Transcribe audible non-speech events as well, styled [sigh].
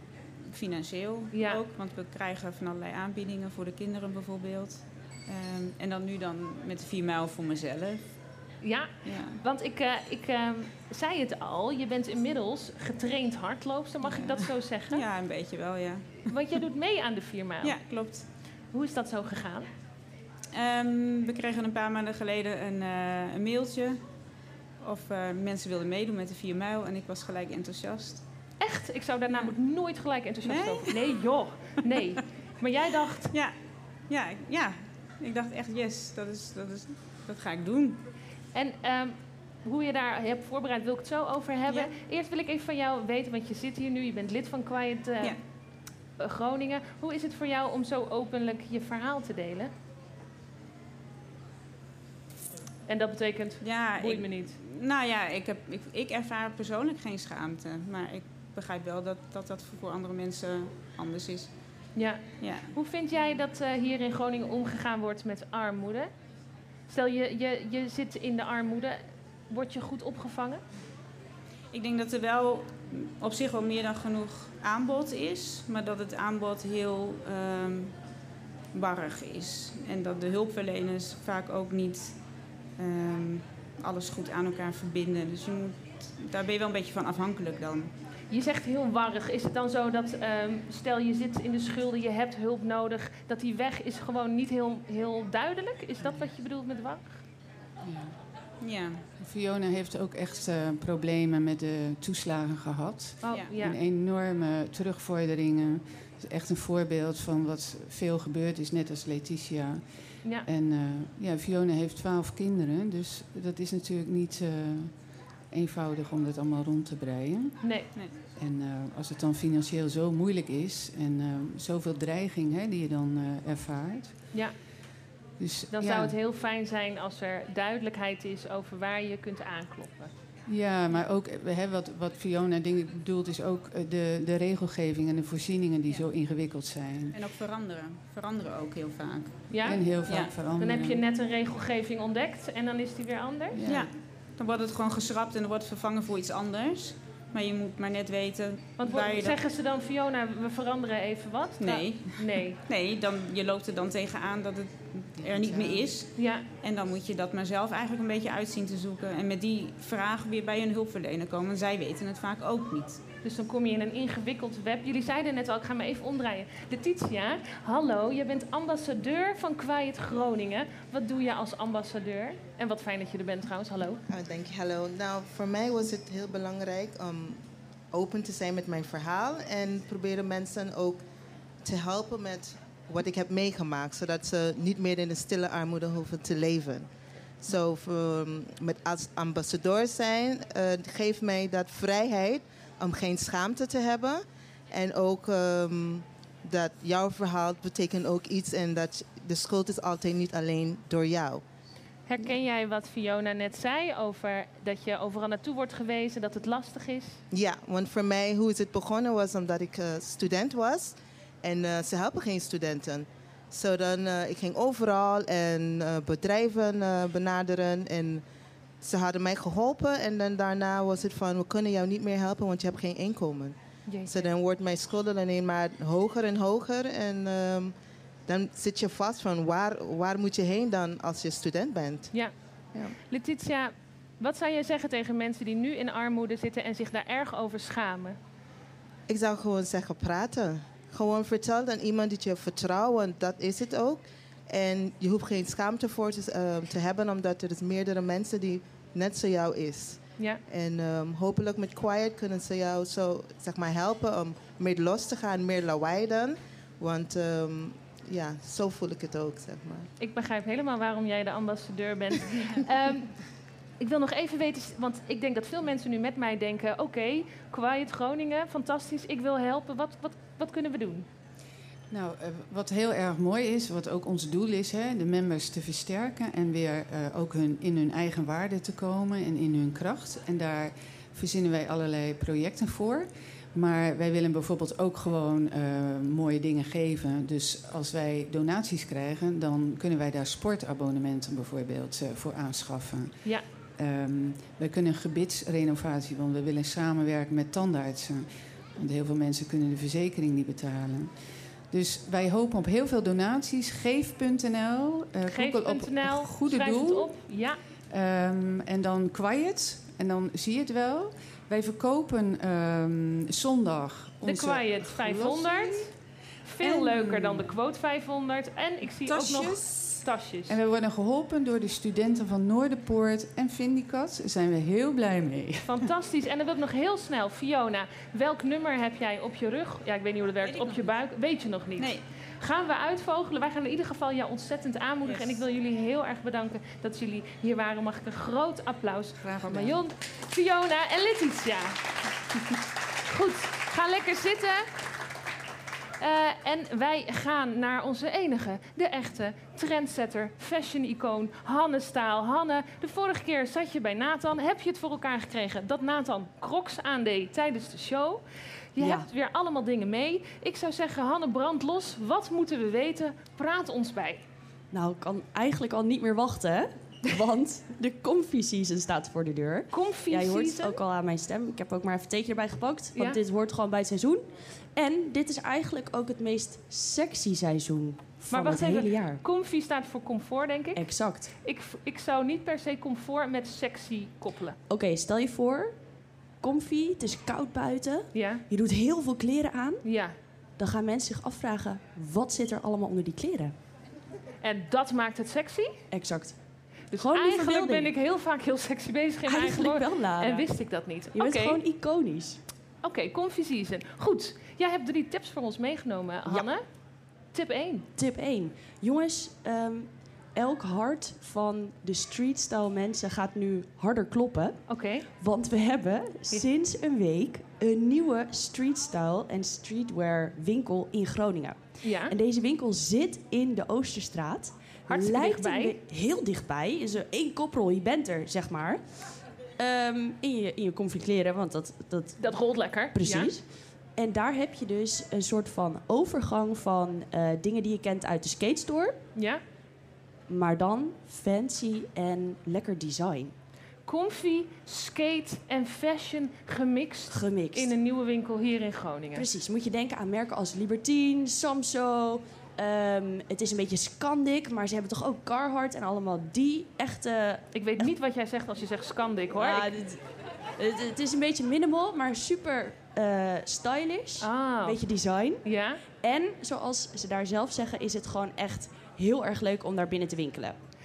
financieel Ja. ook, want we krijgen van allerlei aanbiedingen voor de kinderen bijvoorbeeld. Ehm, en dan nu dan met de 4 mijl voor mezelf. Ja, Ja. want ik, eh, ik eh, zei het al. Je bent inmiddels getraind hardloopster, mag ik dat zo zeggen? ja, een beetje wel, ja. Want jij doet mee aan de 4 mijl. Ja, klopt. Hoe is dat zo gegaan? Ehm, we kregen een paar maanden geleden een, eh, een mailtje of eh, mensen wilden meedoen met de 4 mijl. En ik was gelijk enthousiast. Echt? Ik zou daar namelijk nooit gelijk enthousiast Nee? over. Nee, joh. Nee. Maar jij dacht, Ja, ja, ik- ja. Ik dacht echt, yes, dat, is, dat, is, dat ga ik doen. En ehm, hoe je daar hebt voorbereid, wil ik het zo over hebben. Ja. Eerst wil ik even van jou weten, want je zit hier nu, je bent lid van Quiet eh, Ja. Groningen. Hoe is het voor jou om zo openlijk je verhaal te delen? En dat betekent, Ja, boeit ik, me niet. nou ja, ik, heb, ik, ik ervaar persoonlijk geen schaamte. Maar ik begrijp wel dat dat, dat voor andere mensen anders is. Ja. Ja. Hoe vind jij dat eh, hier in Groningen omgegaan wordt met armoede? Stel je, je, je zit in de armoede, word je goed opgevangen? Ik denk dat er wel op zich wel meer dan genoeg aanbod is. Maar dat het aanbod heel ehm warrig is. En dat de hulpverleners vaak ook niet ehm, alles goed aan elkaar verbinden. Dus je moet, daar ben je wel een beetje van afhankelijk dan. Je zegt heel warrig. Is het dan zo dat, ehm, stel je zit in de schulden, je hebt hulp nodig, dat die weg is gewoon niet heel, heel duidelijk? Is dat wat je bedoelt met warrig? Ja. Fiona heeft ook echt eh, problemen met de toeslagen gehad. Oh, ja. Een enorme terugvorderingen. Is echt een voorbeeld van wat veel gebeurd is, net als Letitia. Ja. En eh, ja, Fiona heeft twaalf kinderen, dus dat is natuurlijk niet eh, eenvoudig om dat allemaal rond te breien. Nee. nee. En eh, als het dan financieel zo moeilijk is en eh, zoveel dreiging hè, die je dan eh, ervaart. Ja. Dus, Dan ja. zou het heel fijn zijn als er duidelijkheid is over waar je kunt aankloppen. Ja, maar ook hè, wat, wat Fiona dingen bedoelt, is ook de, de regelgeving en de voorzieningen die zo ingewikkeld zijn. En ook veranderen. Veranderen ook heel vaak. Ja? En heel vaak Ja. veranderen. Dan heb je net een regelgeving ontdekt en dan is die weer anders? Ja. Dan wordt het gewoon geschrapt en dan wordt het vervangen voor iets anders. Maar je moet maar net weten Want wat, zeggen ze dan, Fiona, we veranderen even wat? Nee. Nou, nee. [laughs] Nee, dan, je loopt er dan tegenaan dat het er niet meer is. Ja. En dan moet je dat maar zelf eigenlijk een beetje uitzien te zoeken. En met die vraag weer bij een hulpverlener komen. Zij weten het vaak ook niet. Dus dan kom je in een ingewikkeld web. Jullie zeiden net al, ik ga me even omdraaien. Letitia, hallo, je bent ambassadeur van Quiet Groningen. Wat doe je als ambassadeur? En wat fijn dat je er bent trouwens, hallo. Oh, dank je, hallo. Nou, voor mij was het heel belangrijk om open te zijn met mijn verhaal en proberen mensen ook te helpen met wat ik heb meegemaakt, zodat ze niet meer in de stille armoede hoeven te leven. Zo, met als ambassadeur zijn, eh, geeft mij dat vrijheid om geen schaamte te hebben. En ook ehm, dat jouw verhaal betekent ook iets en dat de schuld is altijd niet alleen door jou. Herken jij wat Fiona net zei over dat je overal naartoe wordt gewezen, dat het lastig is? Ja, want voor mij, hoe is het begonnen was omdat ik eh, student was. En eh, ze helpen geen studenten. Zo dan, eh, ik ging overal en bedrijven benaderen. En ze hadden mij geholpen. En dan daarna was het van, we kunnen jou niet meer helpen, want je hebt geen inkomen. Zo dan wordt mijn schulden alleen maar hoger en hoger. En ehm, dan zit je vast van, waar, waar moet je heen dan als je student bent? Ja. Letitia, wat zou jij zeggen tegen mensen die nu in armoede zitten en zich daar erg over schamen? Ik zou gewoon zeggen praten. Gewoon vertel aan iemand die je vertrouwt, want dat is het ook. En je hoeft geen schaamte voor te, eh, te hebben, omdat er is meerdere mensen die net zo jou is. Ja. En ehm, hopelijk met Quiet kunnen ze jou zo zeg maar, helpen om meer los te gaan, meer lawaai dan. Want ehm, ja, zo voel ik het ook, zeg maar. Ik begrijp helemaal waarom jij de ambassadeur bent. [laughs] Ehm, ik wil nog even weten, want ik denk dat veel mensen nu met mij denken: oké, Quiet Groningen, fantastisch, ik wil helpen. Wat, wat, wat kunnen we doen? Nou, eh, wat heel erg mooi is, wat ook ons doel is, hè, de members te versterken en weer eh, ook hun, in hun eigen waarde te komen en in hun kracht. En daar verzinnen wij allerlei projecten voor. Maar wij willen bijvoorbeeld ook gewoon eh, mooie dingen geven. Dus als wij donaties krijgen, dan kunnen wij daar sportabonnementen bijvoorbeeld voor aanschaffen. Ja. Ehm, wij kunnen een gebitsrenovatie, want we willen samenwerken met tandartsen. Want heel veel mensen kunnen de verzekering niet betalen. Dus wij hopen op heel veel donaties. Geef.nl. eh, Google op Geef.nl, goede schrijf doel. het op. Ja. Ehm, en dan quiet. En dan zie je het wel. Wij verkopen ehm, zondag De onze Quiet 500. Veel En- leuker dan de Quote 500. En ik zie ook nog Tasjes. En we worden geholpen door de studenten van Noorderpoort en Vindicat. Daar zijn we heel blij mee. Fantastisch. En dan wil ik nog heel snel, Fiona, welk nummer heb jij op je rug? Ja, ik weet niet hoe dat werkt. Op je buik? Weet je nog niet. Nee. Gaan we uitvogelen. Wij gaan in ieder geval jou ontzettend aanmoedigen. En ik wil jullie heel erg bedanken dat jullie hier waren. Mag ik een groot applaus voor Marion, Fiona en Letitia. Goed, ga lekker zitten. Eh, en wij gaan naar onze enige, de echte trendsetter, fashion-icoon, Hanne Staal. Hanne, de vorige keer zat je bij Nathan. Heb je het voor elkaar gekregen dat Nathan Crocs aandeed tijdens de show? Je Ja. hebt weer allemaal dingen mee. Ik zou zeggen, Hanne, brand los. Wat moeten we weten? Praat ons bij. Nou, ik kan eigenlijk al niet meer wachten, hè? [laughs] Want de comfy season staat voor de deur. Comfy ja, je hoort het ook al aan mijn stem. Ik heb ook maar even een theetje erbij gepakt. Want Ja. dit hoort gewoon bij het seizoen. En dit is eigenlijk ook het meest sexy seizoen van Maar wacht het hele jaar. comfy staat voor comfort, denk ik. Exact. Ik, ik zou niet per se comfort met sexy koppelen. Oké, stel je voor, comfy, het is koud buiten. Ja. Je doet heel veel kleren aan. Ja. Dan gaan mensen zich afvragen, wat zit er allemaal onder die kleren? En dat maakt het sexy? Exact. Dus Gewoon eigenlijk ben ik heel vaak heel sexy bezig in mijn eigen wel, Lara. En wist ik dat niet. Je bent Oké. gewoon iconisch. Oké, Comfy Season. Goed, jij hebt drie tips voor ons meegenomen, Hanne. Tip 1. Tip 1. Jongens, ehm, elk hart van de streetstyle mensen gaat nu harder kloppen. Oké. Want we hebben sinds een week een nieuwe streetstyle en streetwear winkel in Groningen. Ja. En deze winkel zit in de Oosterstraat. Hartstikke Lijkt dichtbij. heel dichtbij. Is er één koprol, je bent er, zeg maar. Ehm, in, je, in je want dat... Dat, dat rolt lekker. Precies. En daar heb je dus een soort van overgang van eh, dingen die je kent uit de skate store. Ja. Maar dan fancy en lekker design. Comfy, skate en fashion gemixt. Gemixt. In een nieuwe winkel hier in Groningen. Precies, moet je denken aan merken als Libertine, Samso. Ehm, het is een beetje Scandic, maar ze hebben toch ook Carhartt en allemaal die echte... Ik weet niet wat jij zegt als je zegt Scandic, hoor. Ja, dit- het, het is een beetje minimal, maar super eh, stylish. Een beetje design. Ja. En zoals ze daar zelf zeggen, is het gewoon echt heel erg leuk om daar binnen te winkelen.